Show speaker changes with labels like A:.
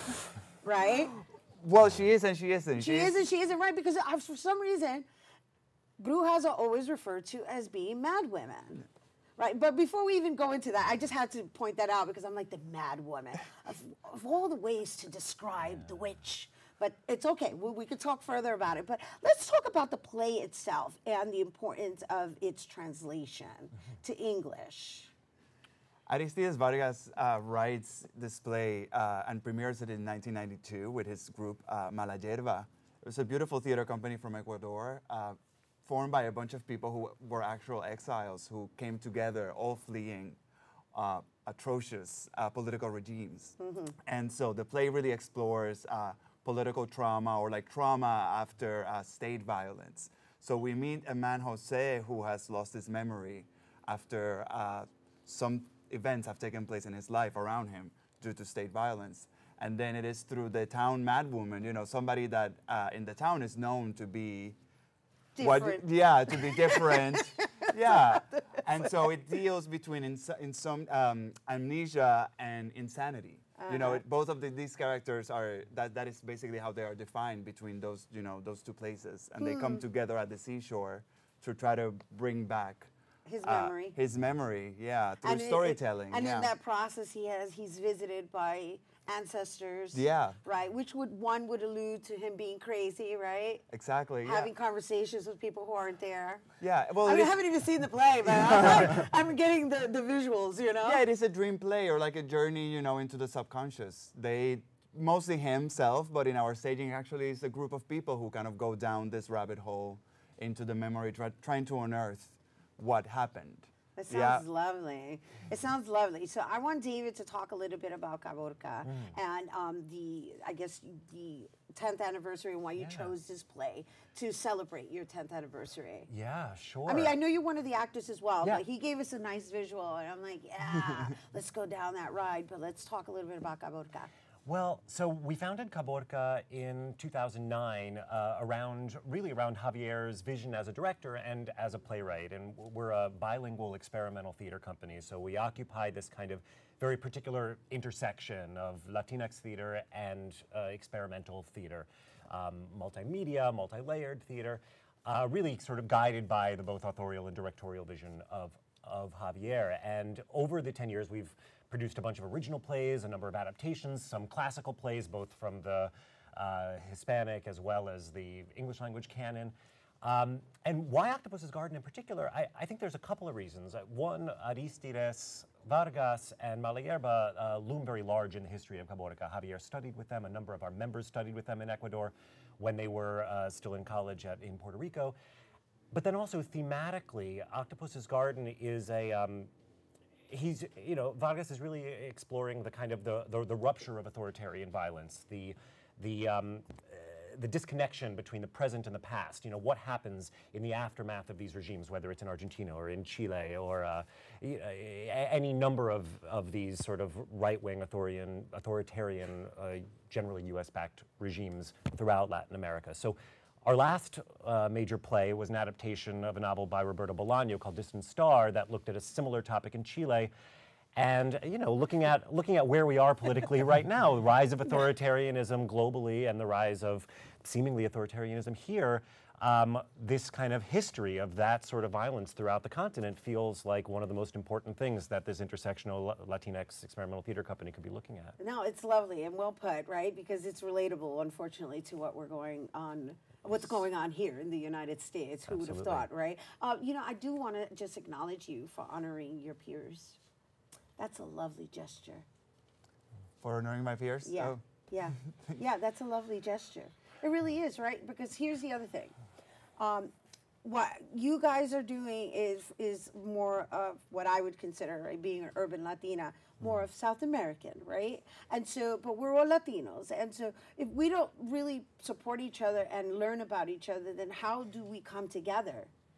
A: right?
B: Well, she is and she isn't.
A: She, she is and she isn't, right? Because uh, for some reason, brujas are always referred to as being mad women. Right, but before we even go into that, I just had to point that out because I'm like the mad woman of, of all the ways to describe the witch. But it's okay. We, we could talk further about it. But let's talk about the play itself and the importance of its translation mm -hmm. to English.
B: Aristides Vargas uh, writes this play uh, and premieres it in 1992 with his group uh, Mala Yerba. It was a beautiful theater company from Ecuador, uh, formed by a bunch of people who were actual exiles who came together, all fleeing uh, atrocious uh, political regimes. Mm -hmm. And so the play really explores political trauma or like trauma after state violence. So we meet a man, Jose, who has lost his memory after some events have taken place in his life around him due to state violence. And then it is through the town madwoman, you know, somebody that uh, in the town is known to be
A: different.
B: What, yeah, to be different. yeah. And so it deals between in, in some um, amnesia and insanity. Uh -huh. You know, uh-huh. it, both of the, these characters are that that is basically how they are defined between those you know those two places, and they come hmm. together at the seashore to try to bring back
A: his uh, memory.
B: Uh, his memory, yeah, through and storytelling.
A: It, and
B: yeah.
A: in that process, he has he's visited by ancestors.
B: Yeah.
A: Right, which would one would allude to him being crazy, right?
B: Exactly.
A: Having
B: yeah.
A: conversations with people who aren't there.
B: Yeah. Well,
A: I, mean, I haven't even seen the play, but I'm, I'm, getting the, the visuals. You know.
B: Yeah, it is a dream play or like a journey, you know, into the subconscious. They mostly himself, but in our staging, actually, it's a group of people who kind of go down this rabbit hole into the memory, try, trying to unearth what happened.
A: It sounds yeah. lovely. It sounds lovely. So I want David to talk a little bit about Caborca mm. and um, the, I guess, the 10th anniversary and why you yeah. chose this play to celebrate your 10th anniversary.
C: Yeah, sure.
A: I mean, I know you're one of the actors as well, yeah. but he gave us a nice visual, and I'm like, yeah, let's go down that ride, but let's talk a little bit about Caborca.
C: Well, so we founded Caborca in 2009 uh, around, really around Javier's vision as a director and as a playwright. And we're a bilingual experimental theater company. So we occupy this kind of very particular intersection of Latinx theater and uh, experimental theater, um, multimedia, multi-layered theater, uh, really sort of guided by the both authorial and directorial vision of, of Javier. And over the 10 years, we've produced a bunch of original plays, a number of adaptations, some classical plays, both from the uh, Hispanic as well as the English language canon. Um, and why Octopus's Garden in particular, I, I, think there's a couple of reasons. Uh, one, Aristides Vargas and Mala Yerba uh, loom very large in the history of Caborca. Javier studied with them, a number of our members studied with them in Ecuador when they were uh, still in college at, in Puerto Rico. But then also thematically, Octopus's Garden is a, um, he's, you know, Vargas is really exploring the kind of the, the, the rupture of authoritarian violence, the, the, um, uh, the disconnection between the present and the past. You know, what happens in the aftermath of these regimes, whether it's in Argentina or in Chile or uh, any number of, of these sort of right-wing authoritarian, authoritarian uh, generally U.S.-backed regimes throughout Latin America. So our last uh, major play was an adaptation of a novel by Roberto Bolaño called Distant Star that looked at a similar topic in Chile. And you know, looking at looking at where we are politically right now, the rise of authoritarianism globally and the rise of seemingly authoritarianism here, um, this kind of history of that sort of violence throughout the continent feels like one of the most important things that this intersectional Latinx experimental theater company could be looking at.
A: No, it's lovely and well put, right? Because it's relatable, unfortunately, to what we're going on what's going on here in the United States. Who would have thought, right? Uh, you know, I do want to just acknowledge you for honoring your peers. That's a lovely gesture.
B: For honoring my peers.
A: Yeah.
B: Oh.
A: Yeah. yeah, that's a lovely gesture. It really is, right? Because here's the other thing. Um, what you guys are doing is is more of what I would consider being an urban Latina, more of South American, right? And so, but we're all Latinos, and so if we don't really support each other and learn about each other, then how do we come together?